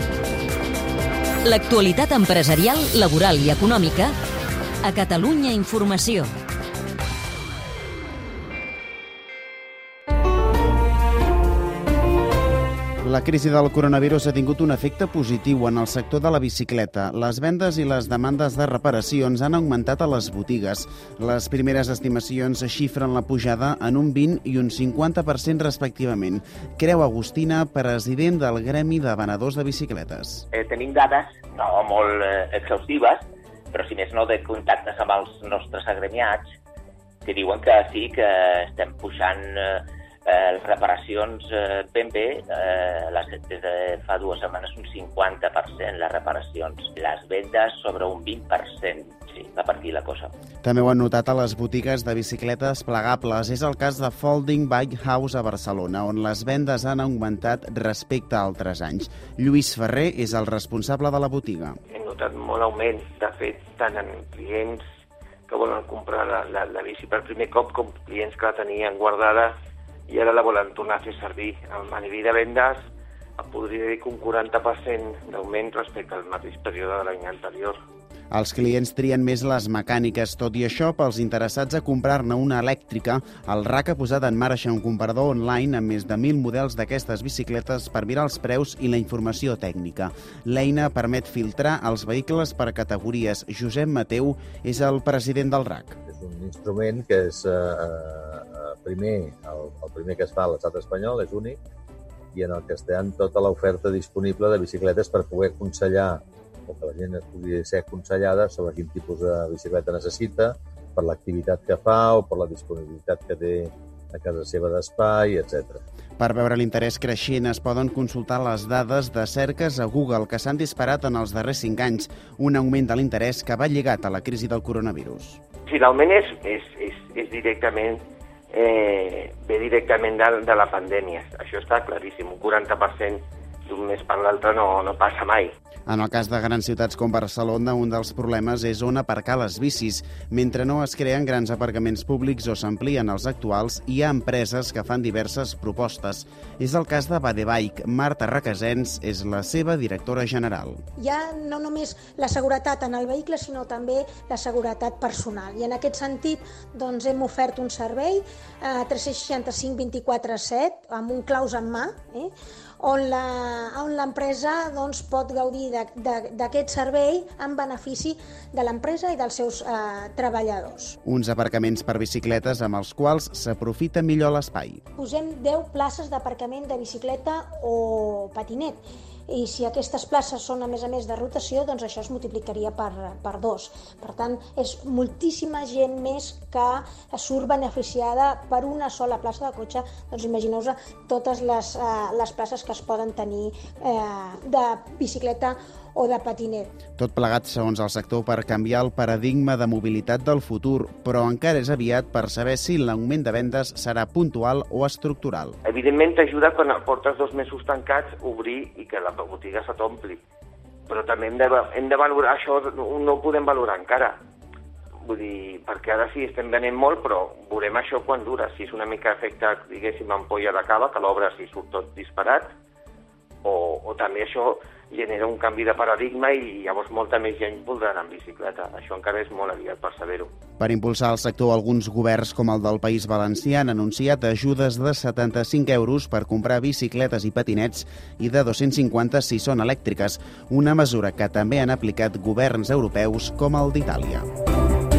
L'actualitat empresarial, laboral i econòmica a Catalunya Informació. La crisi del coronavirus ha tingut un efecte positiu en el sector de la bicicleta. Les vendes i les demandes de reparacions han augmentat a les botigues. Les primeres estimacions xifren la pujada en un 20 i un 50% respectivament. Creu Agustina, president del Gremi de Venedors de Bicicletes. Eh, tenim dades no molt eh, exhaustives, però si més no de contactes amb els nostres agremiats, que diuen que sí, que estem pujant eh, eh, les reparacions eh, ben bé, eh, les, des de fa dues setmanes un 50% les reparacions, les vendes sobre un 20%, sí, va per aquí la cosa. També ho han notat a les botigues de bicicletes plegables. És el cas de Folding Bike House a Barcelona, on les vendes han augmentat respecte a altres anys. Lluís Ferrer és el responsable de la botiga. Hem notat molt augment, de fet, tant en clients que volen comprar la, la, la bici per primer cop com clients que la tenien guardada i ara la volen tornar a fer servir. A nivell de vendes, podria dir que un 40% d'augment respecte al mateix període de l'any anterior. Els clients trien més les mecàniques. Tot i això, pels interessats a comprar-ne una elèctrica, el RAC ha posat en marxa un comparador online amb més de 1.000 models d'aquestes bicicletes per mirar els preus i la informació tècnica. L'eina permet filtrar els vehicles per categories. Josep Mateu és el president del RAC. És un instrument que és eh, primer, el, el primer que es fa a l'estat espanyol, és únic, i en el que estem tota l'oferta disponible de bicicletes per poder aconsellar o que la gent es pugui ser aconsellada sobre quin tipus de bicicleta necessita, per l'activitat que fa o per la disponibilitat que té a casa seva d'espai, etc. Per veure l'interès creixent es poden consultar les dades de cerques a Google que s'han disparat en els darrers cinc anys, un augment de l'interès que va lligat a la crisi del coronavirus. Finalment és, és, és, és directament eh, ve directament de, de la pandèmia. Això està claríssim. Un 40% d'un mes per l'altre no, no passa mai. En el cas de grans ciutats com Barcelona, un dels problemes és on aparcar les bicis. Mentre no es creen grans aparcaments públics o s'amplien els actuals, hi ha empreses que fan diverses propostes. És el cas de Badebike. Marta Requesens és la seva directora general. Hi ha no només la seguretat en el vehicle, sinó també la seguretat personal. I en aquest sentit doncs, hem ofert un servei eh, 365-24-7 amb un claus en mà, eh, on l'empresa doncs, pot gaudir d'aquest servei en benefici de l'empresa i dels seus eh, treballadors. Uns aparcaments per bicicletes amb els quals s'aprofita millor l'espai. Posem 10 places d'aparcament de bicicleta o patinet i si aquestes places són a més a més de rotació, doncs això es multiplicaria per, per dos. Per tant, és moltíssima gent més que surt beneficiada per una sola plaça de cotxe, doncs imagineu-vos totes les, eh, les places que es poden tenir eh, de bicicleta o de patinet. Tot plegat, segons el sector, per canviar el paradigma de mobilitat del futur, però encara és aviat per saber si l'augment de vendes serà puntual o estructural. Evidentment t'ajuda quan portes dos mesos tancats obrir i que la botiga se t'ompli. Però també hem de, hem de valorar això, no, no ho podem valorar encara. Vull dir, perquè ara sí estem venent molt, però veurem això quan dura. Si és una mica efecte, diguéssim, ampolla de cava, que l'obres i surt tot disparat, o, o també això genera un canvi de paradigma i llavors molta més gent voldrà anar en bicicleta. Això encara és molt aviat per saber-ho. Per impulsar el sector, alguns governs, com el del País Valencià, han anunciat ajudes de 75 euros per comprar bicicletes i patinets i de 250 si són elèctriques, una mesura que també han aplicat governs europeus com el d'Itàlia.